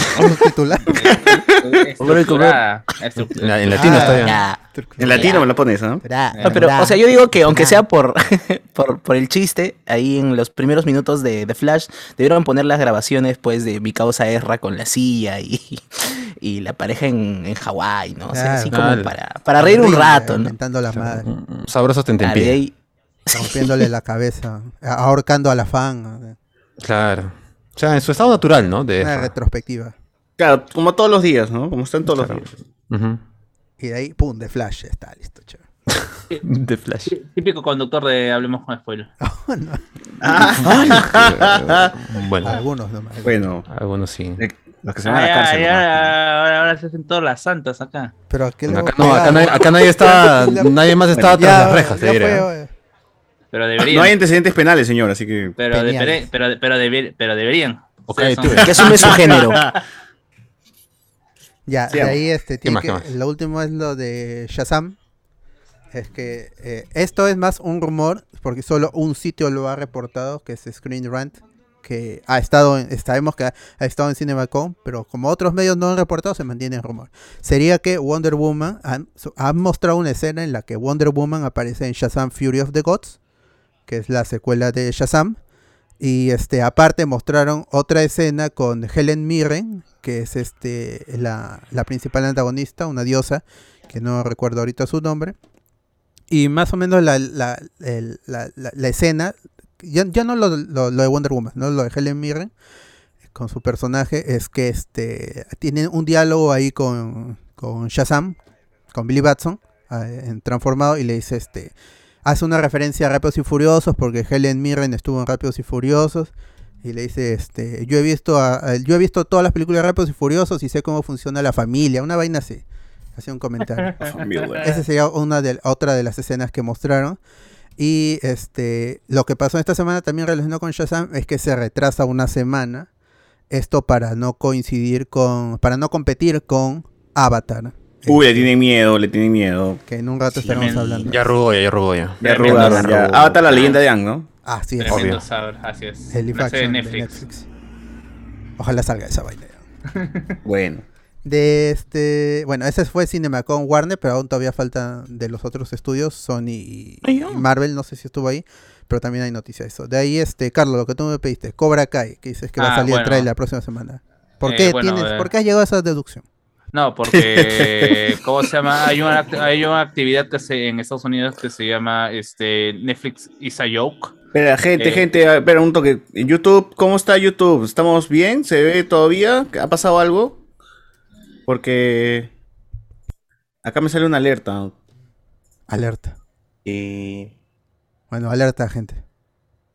Vamos a titular. Estructurada. En la- estructurada. en latino Ah, está ya. Ya. En latino me la pones, ¿no? Tra, No, pero, tra. o sea, yo digo que aunque Ah. sea por, por, por el chiste, ahí en los primeros minutos de, de Flash, debieron poner las grabaciones, pues, de mi causa Erra con la silla y, y la pareja en, en Hawái, ¿no? O sea, Claro. así como Claro. para, para reír un Horrible, rato, ¿no? Inventando la madre, Mm, Sabroso te Claro, y ahí- rompiéndole la cabeza, ahorcando a la fan. Claro. O sea, en su estado natural, ¿no? De Una retrospectiva. Claro, como todos los días, ¿no? Como están todos los días. Ujú. Y de ahí, pum, de flash, está listo, chévere. De Flash. Típico conductor de Hablemos con Spoiler. Oh, Ah. bueno, Algunos nomás. Bueno, algunos Ah, sí. eh, los que se van a Ay, la cárcel. ay, ay, nomás, ¿no? ahora, ahora se hacen todas las santas acá. Pero aquí Acá, no, acá, nadie, acá nadie está, nadie más está Ya, tras las rejas, te ya diré. fue, ¿eh? oye. Pero deberían. Ah, No hay antecedentes penales, señor, así que. pero, de- Penales. pero, pero, deber- pero deberían. O Ok, sea, tú son- ves. Que asume su género. Ya, Sí, de vamos. ahí este tiene más, que- qué más? lo último es lo de Shazam. Es que eh, esto es más un rumor, porque solo un sitio lo ha reportado, que es Screen Rant, que ha estado en, sabemos que ha, ha estado en CinemaCon, pero como otros medios no han reportado, se mantiene el rumor. Sería que Wonder Woman han, so- han mostrado una escena en la que Wonder Woman aparece en Shazam Fury of the Gods, que es la secuela de Shazam. Y este, aparte mostraron otra escena con Helen Mirren, que es este la, la principal antagonista, una diosa, que no recuerdo ahorita su nombre. Y más o menos la, la- el- la- la- la escena, ya, ya no lo, lo- lo de Wonder Woman, no lo de Helen Mirren con su personaje, es que este tienen un diálogo ahí con, con Shazam, con Billy Batson, eh, en transformado, y le dice este hace una referencia a Rápidos y Furiosos porque Helen Mirren estuvo en Rápidos y Furiosos y le dice este yo he visto a- a- yo he visto todas las películas de Rápidos y Furiosos y sé cómo funciona la familia una vaina así hacía un comentario esa sería una de, otra de las escenas que mostraron. Y este lo que pasó esta semana también relacionado con Shazam es que se retrasa una semana. Esto para no coincidir con. para no competir con Avatar. Este, Uy, le tiene miedo, le tiene miedo. Que en un rato estaremos Tremendo. hablando. Ya arrugó ya, ya arrugó ya. Ya Tremendo arrugaron, ya. arrugo. Avatar la leyenda de Ang, ¿no? Así es. Tremendo Obvio. sabor, así es. El live Una serie de action de Netflix. Netflix. Ojalá salga esa vaina. Bueno. De este. Bueno, ese fue CinemaCon Warner, pero aún todavía falta de los otros estudios, Sony y Ay, yo. y Marvel, no sé si estuvo ahí, pero también hay noticia de eso. De ahí, este, Carlos, lo que tú me pediste, Cobra Kai, que dices que va a Ah, salir el bueno. trailer la próxima semana. ¿Por Eh, qué bueno, tienes, eh. por qué has llegado a esa deducción? No, porque ¿cómo se llama? Hay una, act- hay una actividad que se, en Estados Unidos que se llama este Netflix is a joke. Espera, gente, Eh. gente, a- espera un toque. YouTube, ¿cómo está YouTube? ¿Estamos bien? ¿Se ve todavía? ¿Ha pasado algo? Porque. Acá me sale una alerta. Alerta. Y. Bueno, alerta, gente.